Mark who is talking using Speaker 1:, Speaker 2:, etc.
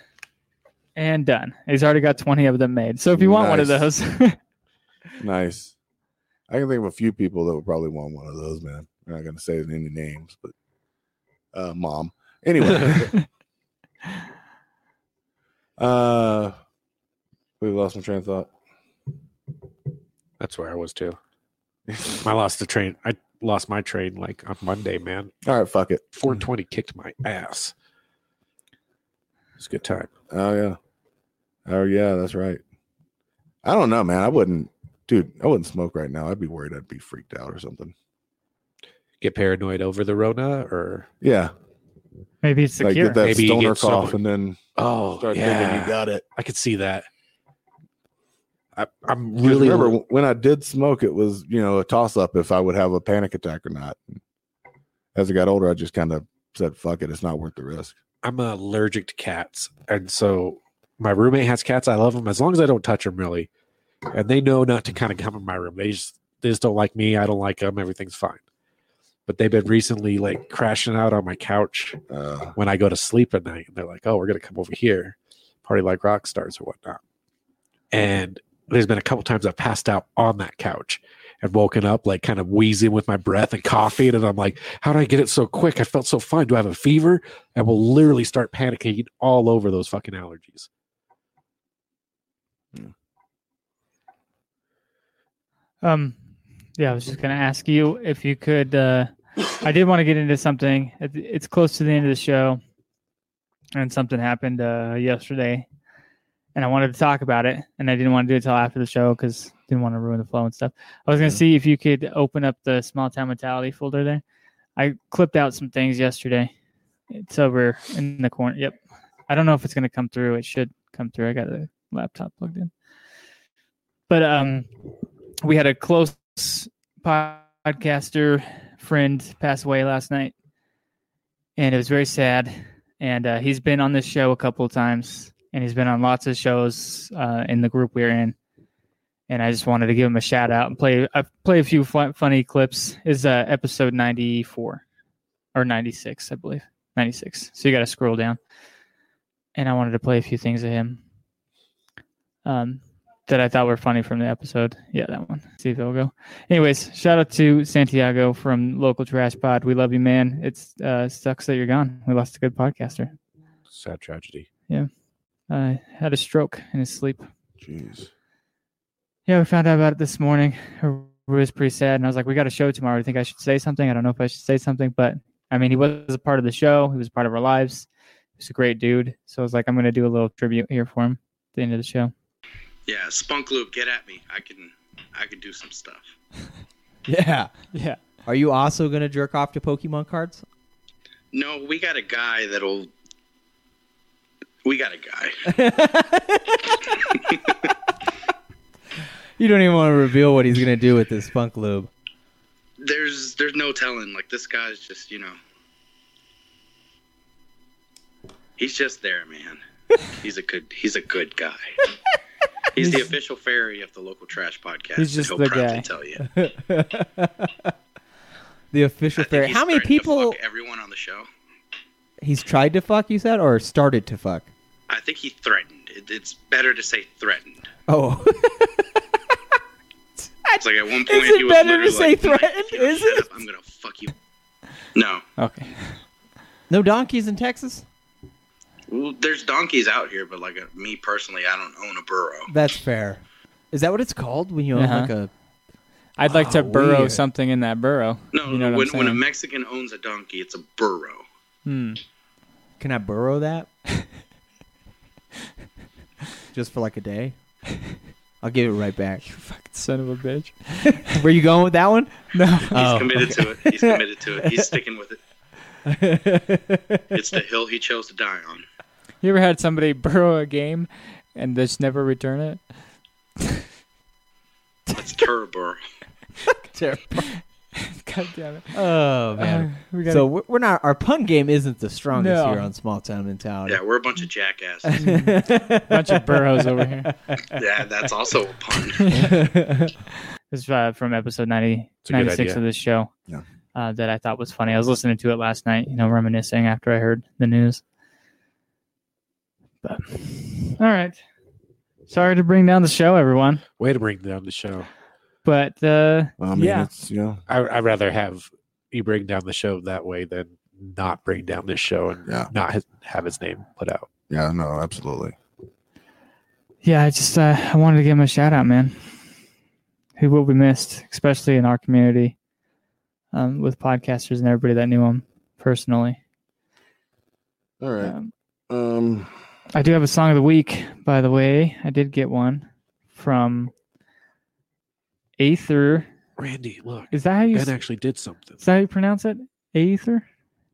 Speaker 1: And done. He's already got 20 of them made. So if you want one of
Speaker 2: Nice.
Speaker 1: those,
Speaker 2: Nice. I can think of a few people that would probably want one of those. Man, I'm not gonna say any names, but uh, mom. Anyway. uh, we lost my train of thought.
Speaker 3: That's where I was too. I lost the train. I lost my train like on Monday, man.
Speaker 2: All right, fuck it.
Speaker 3: 420 kicked my ass. It's a good time.
Speaker 2: Oh yeah. Oh yeah, that's right. I don't know, man. I wouldn't dude, I wouldn't smoke right now. I'd be worried I'd be freaked out or something.
Speaker 3: Get paranoid over the Rona or
Speaker 2: Yeah.
Speaker 1: maybe it's
Speaker 2: Like
Speaker 1: secure.
Speaker 2: get that
Speaker 3: Maybe you
Speaker 2: stoner
Speaker 3: get
Speaker 2: cough
Speaker 3: someone-
Speaker 2: and then
Speaker 3: oh
Speaker 2: start thinking you
Speaker 3: yeah,
Speaker 2: got it.
Speaker 3: I could see that. I I, I'm
Speaker 2: 'Cause
Speaker 3: really
Speaker 2: remember when I did smoke, it was you know a toss up if I would have a panic attack or not. As I got older, I just kind of said, "Fuck it, it's not worth the risk."
Speaker 3: I'm allergic to cats, and so my roommate has cats. I love them as long as I don't touch them really, and they know not to kind of come in my room. They just they just don't like me. I don't like them. Everything's fine. But they've been recently like crashing out on my couch
Speaker 2: Uh,
Speaker 3: when I go to sleep at night. And they're like, "Oh, we're gonna come over here, party like rock stars or whatnot." And there's been a couple times I've passed out on that couch and woken up like kind of wheezing with my breath and coughing, and I'm like, "How did I get it so quick? I felt so fine. Do I have a fever?" And we'll literally start panicking all over those fucking allergies.
Speaker 1: Um, yeah, I was just gonna ask you if you could. Uh, I did want to get into something. It- It's close to the end of the show, and something happened uh, yesterday, and I wanted to talk about it, and I didn't want to do it till after the show because didn't want to ruin the flow and stuff. I was gonna see if you could open up the small town mentality folder there. I clipped out some things yesterday. It's over in the corner. Yep. I don't know if it's gonna come through. It should come through. I got the laptop plugged in, but um we had a close podcaster friend pass away last night, and it was very sad. And uh, he's been on this show a couple of times, and he's been on lots of shows uh, in the group we're in. And I just wanted to give him a shout out and play. I play a few fun, funny clips. Is uh, episode ninety four or ninety six, I believe ninety six. So you got to scroll down. And I wanted to play a few things of him. Um, that I thought were funny from the episode. Yeah, that one. See if it'll go. Anyways, shout out to Santiago from Local Trash Pod. We love you, man. It's uh, sucks that you're gone. We lost a good podcaster.
Speaker 3: Sad tragedy.
Speaker 1: Uh, had a stroke in his sleep.
Speaker 2: jeez,
Speaker 1: Yeah, we found out about it this morning. It was pretty sad, and I was like, "We got a show tomorrow. I think I should say something. I don't know if I should say something, but I mean, he was a part of the show. He was a part of our lives. He's a great dude. So I was like, I'm gonna do a little tribute here for him at the end of the show.
Speaker 4: Yeah, Spunk Lube, get at me. I can, I can do some stuff.
Speaker 5: Yeah.
Speaker 1: Yeah.
Speaker 5: Are you also gonna jerk off to Pokemon cards?
Speaker 4: No, we got a guy that'll. We got a guy.
Speaker 5: You don't even want to reveal what he's gonna do with this spunk lube.
Speaker 4: There's, there's no telling. Like this guy's just, you know. He's just there, man. He's a good, he's a good guy. He's, the
Speaker 1: He's-
Speaker 4: official fairy of the local trash podcast.
Speaker 1: He's just
Speaker 4: and
Speaker 1: the
Speaker 4: he'll proudly
Speaker 1: guy.
Speaker 4: tell you.
Speaker 5: The official
Speaker 4: I think
Speaker 5: fairy.
Speaker 4: he's
Speaker 5: How many
Speaker 4: threatened to
Speaker 5: people
Speaker 4: fuck everyone on the show.
Speaker 5: he's tried to fuck? You said or started to fuck?
Speaker 4: I think he threatened. It, it's better to say threatened.
Speaker 5: Oh,
Speaker 4: It's like at one point
Speaker 5: Is it
Speaker 4: he was
Speaker 5: better to
Speaker 4: literally
Speaker 5: say
Speaker 4: like, "Mike,
Speaker 5: threatened?
Speaker 4: you know,
Speaker 5: Is
Speaker 4: shut
Speaker 5: it?"
Speaker 4: Up, I'm gonna fuck you. No,
Speaker 1: Okay.
Speaker 5: no donkeys in Texas.
Speaker 4: well, there's donkeys out here, but like uh, me personally, I don't own a burro.
Speaker 5: That's fair. Is that what it's called when you own
Speaker 1: Uh-huh.
Speaker 5: like a?
Speaker 1: I'd like
Speaker 5: Oh,
Speaker 1: to burrow
Speaker 5: weird.
Speaker 1: something in that burrow.
Speaker 4: Ah, No,
Speaker 1: You know what I'm
Speaker 4: when, when a
Speaker 1: saying.
Speaker 4: Mexican owns a donkey, it's a burro.
Speaker 1: Hmm.
Speaker 5: Can I borrow that? Just for like a day. I'll give it right back.
Speaker 1: Fucking son of a bitch.
Speaker 5: Where you going with that one?
Speaker 1: No.
Speaker 4: He's
Speaker 5: Oh,
Speaker 4: committed to it. He's committed to it. He's sticking with it. It's the hill he chose to die on.
Speaker 1: You ever had somebody borrow a game and just never return it?
Speaker 4: That's Turbo.
Speaker 1: God damn it.
Speaker 5: Oh man.
Speaker 1: Uh, we gotta-
Speaker 5: so we're we're not. Our pun game isn't the strongest
Speaker 1: No.
Speaker 5: here on Small Town
Speaker 1: Oh,
Speaker 5: Mentality.
Speaker 4: Yeah, we're a bunch of jackasses.
Speaker 1: bunch of burrows over here.
Speaker 4: yeah, that's also a pun.
Speaker 1: This is uh, from episode 90,
Speaker 3: It's a good
Speaker 1: 96
Speaker 3: idea.
Speaker 1: of this show
Speaker 2: Yeah.
Speaker 1: uh, that I thought was funny. I was listening to it last night, you know, reminiscing after I heard the news. But all right. Sorry to bring down the show, everyone.
Speaker 3: Way to bring down the show.
Speaker 1: But uh,
Speaker 2: I mean,
Speaker 1: yeah,
Speaker 2: it's you know,
Speaker 3: I, I'd rather have you bring down the show that way than not bring down this show and
Speaker 2: Yeah.
Speaker 3: not his, have his name put out.
Speaker 2: yeah, no, absolutely.
Speaker 1: yeah. I just uh, I wanted to give him a shout out, man. He will be missed, especially in our community, um, with podcasters and everybody that knew him personally.
Speaker 2: All right,
Speaker 1: Um,
Speaker 2: um,
Speaker 1: I do have a song of the week, by the way. I did get one from Aether.
Speaker 3: Randy, look,
Speaker 1: Is that how you
Speaker 3: Ben
Speaker 1: is
Speaker 3: actually did something.
Speaker 1: that how you pronounce it? Aether?